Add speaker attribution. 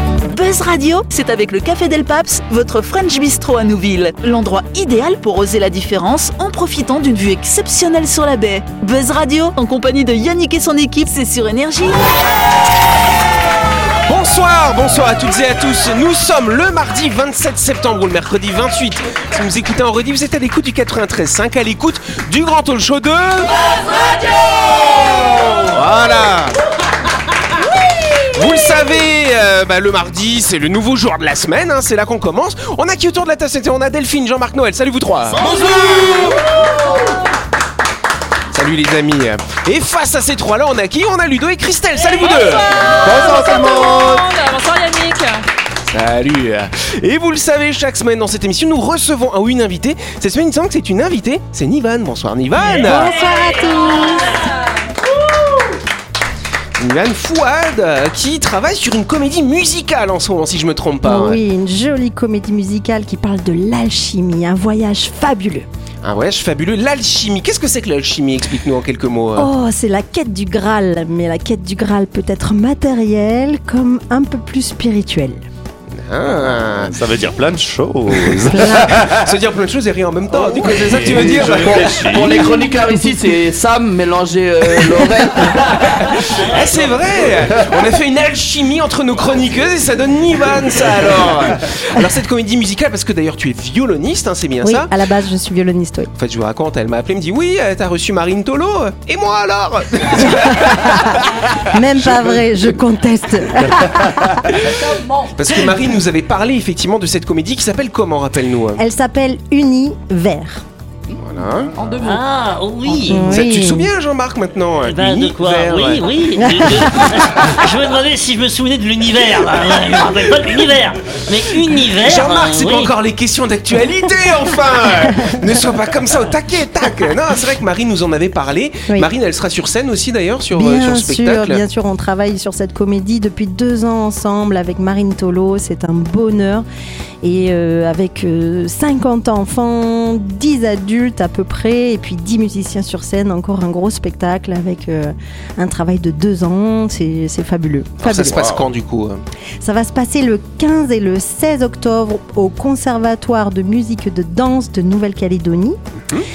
Speaker 1: radio, c'est avec le Café Del Paps, votre French Bistro à Nouville. L'endroit idéal pour oser la différence en profitant d'une vue exceptionnelle sur la baie. Buzz Radio, en compagnie de Yannick et son équipe, c'est sur Énergie.
Speaker 2: Bonsoir, bonsoir à toutes et à tous. Nous sommes le mardi 27 septembre ou le mercredi 28. Si vous écoutez en rediff, vous êtes à l'écoute du 93.5, à l'écoute du grand talk show de... Voilà vous le savez, euh, bah, le mardi, c'est le nouveau jour de la semaine, hein, c'est là qu'on commence. On a qui autour de la table On a Delphine, Jean-Marc Noël, salut vous trois Salut les amis Et face à ces trois-là, on a qui On a Ludo et Christelle, salut vous deux
Speaker 3: Bonsoir tout le monde
Speaker 4: Bonsoir Yannick
Speaker 2: Salut Et vous le savez, chaque semaine dans cette émission, nous recevons un ou une invitée. Cette semaine, il me semble que c'est une invitée, c'est Nivan. Bonsoir Nivan
Speaker 3: Bonsoir à tous
Speaker 2: Nivan Fouad, euh, qui travaille sur une comédie musicale en ce moment, si je me trompe pas. Bah ouais.
Speaker 3: Oh Oui, une jolie comédie musicale qui parle de l'alchimie, un voyage fabuleux.
Speaker 2: Un voyage fabuleux, l'alchimie. Qu'est-ce que c'est que l'alchimie Explique-nous en quelques mots. euh.
Speaker 3: Oh, c'est la quête du Graal, mais la quête du Graal peut être matérielle comme un peu plus spirituelle.
Speaker 2: Ah.
Speaker 5: Ça veut dire plein de choses.
Speaker 2: Se dire plein de choses et rien en même temps. Du coup, c'est ça que tu veux dire
Speaker 6: Pour les chroniqueurs ici, c'est Sam mélanger euh, Lorraine.
Speaker 2: Ah, c'est vrai On a fait une alchimie entre nos chroniqueuses et ça donne Nivan, ça alors Alors, cette comédie musicale, parce que d'ailleurs, tu es violoniste, hein, c'est bien
Speaker 3: oui,
Speaker 2: ça
Speaker 3: à la base, je suis violoniste, oui.
Speaker 2: En fait, je vous raconte, elle m'a appelé, me dit Oui, euh, t'as reçu Marine Tolo euh, Et moi alors
Speaker 3: Même pas vrai, je conteste.
Speaker 2: Parce que Marine nous avait parlé effectivement de cette comédie qui s'appelle comment, rappelle-nous hein
Speaker 3: Elle s'appelle Univers.
Speaker 2: Voilà.
Speaker 4: En deux mots.
Speaker 7: Ah oui.
Speaker 2: Ça, tu te souviens, Jean-Marc, maintenant hein
Speaker 7: Ben, de quoi
Speaker 2: Univers, ouais.
Speaker 7: Oui, oui. De- de- je me demandais si je me souvenais de l'univers. là. Je me rappelle pas de l'univers. Mais univers.
Speaker 2: Jean-Marc,
Speaker 7: euh,
Speaker 2: c'est
Speaker 7: oui.
Speaker 2: pas encore les questions d'actualité, enfin Ne sois pas comme ça au taquet, tac Non, c'est vrai que Marine nous en avait parlé.
Speaker 3: Oui.
Speaker 2: Marine, elle sera sur scène aussi, d'ailleurs, sur, euh, sur
Speaker 3: Bien
Speaker 2: le
Speaker 3: sûr,
Speaker 2: spectacle.
Speaker 3: bien sûr, on travaille sur cette comédie depuis deux ans ensemble avec Marine Tolo. C'est un bonheur. Et euh, avec euh, 50 enfants, 10 adultes à peu près, et puis 10 musiciens sur scène, encore un gros spectacle avec euh, un travail de deux ans. C'est c'est fabuleux.
Speaker 2: Alors, Ah, ça
Speaker 3: Fabuleux.
Speaker 2: se passe quand, du coup hein.
Speaker 3: Ça va se passer le 15 et le 16 octobre au Conservatoire de musique de danse de Nouvelle-Calédonie.
Speaker 2: Mhm.